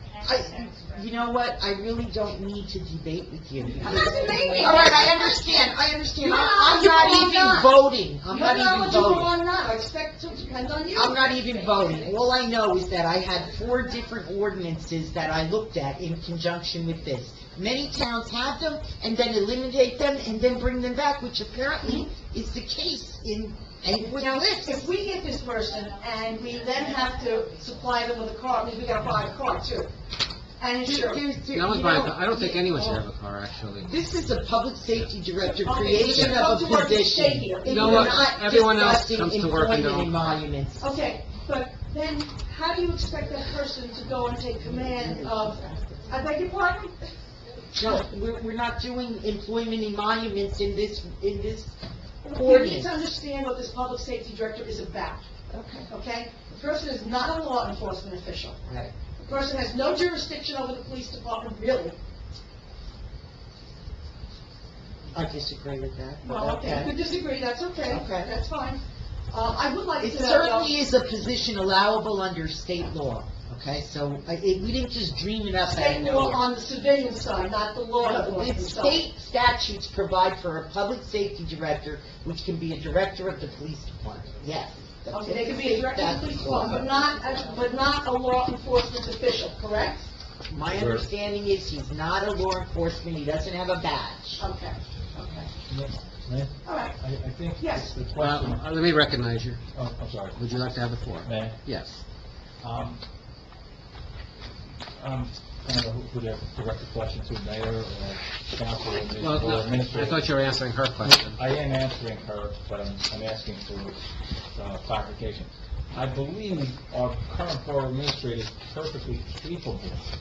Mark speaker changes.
Speaker 1: I, you know what, I really don't need to debate with you.
Speaker 2: I'm not debating.
Speaker 1: All right, I understand, I understand.
Speaker 2: No,
Speaker 1: I'm
Speaker 2: you are
Speaker 1: not even
Speaker 2: not.
Speaker 1: voting, I'm
Speaker 2: You're
Speaker 1: not even
Speaker 2: knowledgeable
Speaker 1: voting.
Speaker 2: or not, I expect to depend on you.
Speaker 1: I'm not even voting. All I know is that I had four different ordinances that I looked at in conjunction with this. Many towns have them, and then eliminate them, and then bring them back, which apparently is the case in, in with
Speaker 2: Now,
Speaker 1: this.
Speaker 2: if we get this person and we then have to supply them with a car, because we gotta buy a car too, and insurance.
Speaker 3: No one's buying, a car. I don't think anyone should have a car, actually.
Speaker 1: This is a public safety director,
Speaker 2: Okay,
Speaker 1: creation
Speaker 2: yeah.
Speaker 1: of a
Speaker 2: Come to work and stay
Speaker 1: position.
Speaker 2: here.
Speaker 1: It
Speaker 3: You know
Speaker 1: is
Speaker 3: what?
Speaker 1: not
Speaker 3: Everyone else
Speaker 1: discussing
Speaker 3: comes to work and
Speaker 1: employment
Speaker 3: don't-
Speaker 1: emoluments.
Speaker 2: Okay, but then how do you expect that person to go and take command of, I beg your pardon?
Speaker 1: No, we're, we're not doing employment emoluments in this, in this
Speaker 2: You need
Speaker 1: ordinance.
Speaker 2: to understand what this public safety director is about,
Speaker 1: Okay.
Speaker 2: okay? The person is not a law enforcement official.
Speaker 1: Right.
Speaker 2: The person has no jurisdiction over the police department, really.
Speaker 1: I disagree with that. but
Speaker 2: Well, okay, you could disagree, that's okay.
Speaker 1: Okay.
Speaker 2: That's fine. Uh, I would like
Speaker 1: It
Speaker 2: to know...
Speaker 1: certainly is a position allowable under state law, okay? So, I, it, we didn't just dream it up out of
Speaker 2: state law
Speaker 1: nowhere.
Speaker 2: on the civilian side, not the law
Speaker 1: The
Speaker 2: enforcement side.
Speaker 1: state statutes provide for a public safety director, which can be a director of the police department, yes. that's
Speaker 2: Okay,
Speaker 1: it.
Speaker 2: they could be a director of the
Speaker 1: That's
Speaker 2: police
Speaker 1: the law.
Speaker 2: department, but not, a- but not a law enforcement official, correct?
Speaker 1: My understanding is he's not a law enforcement, he doesn't have a badge.
Speaker 2: Okay, okay.
Speaker 4: Ma'am?
Speaker 2: All right,
Speaker 4: I, I think
Speaker 2: Yes.
Speaker 4: it's the
Speaker 3: Well,
Speaker 4: question,
Speaker 3: uh, let me recognize you.
Speaker 4: oh, I'm sorry,
Speaker 3: Would you like to have the floor?
Speaker 4: May
Speaker 3: Yes.
Speaker 4: I? Um, um, I don't know who to direct the question to, mayor or council or admin-
Speaker 3: Well,
Speaker 4: or
Speaker 3: no, I
Speaker 4: administrator?
Speaker 3: thought you were answering her question.
Speaker 4: I am answering her, but I'm, I'm asking for uh, clarification. I believe our current borough administrator is perfectly capable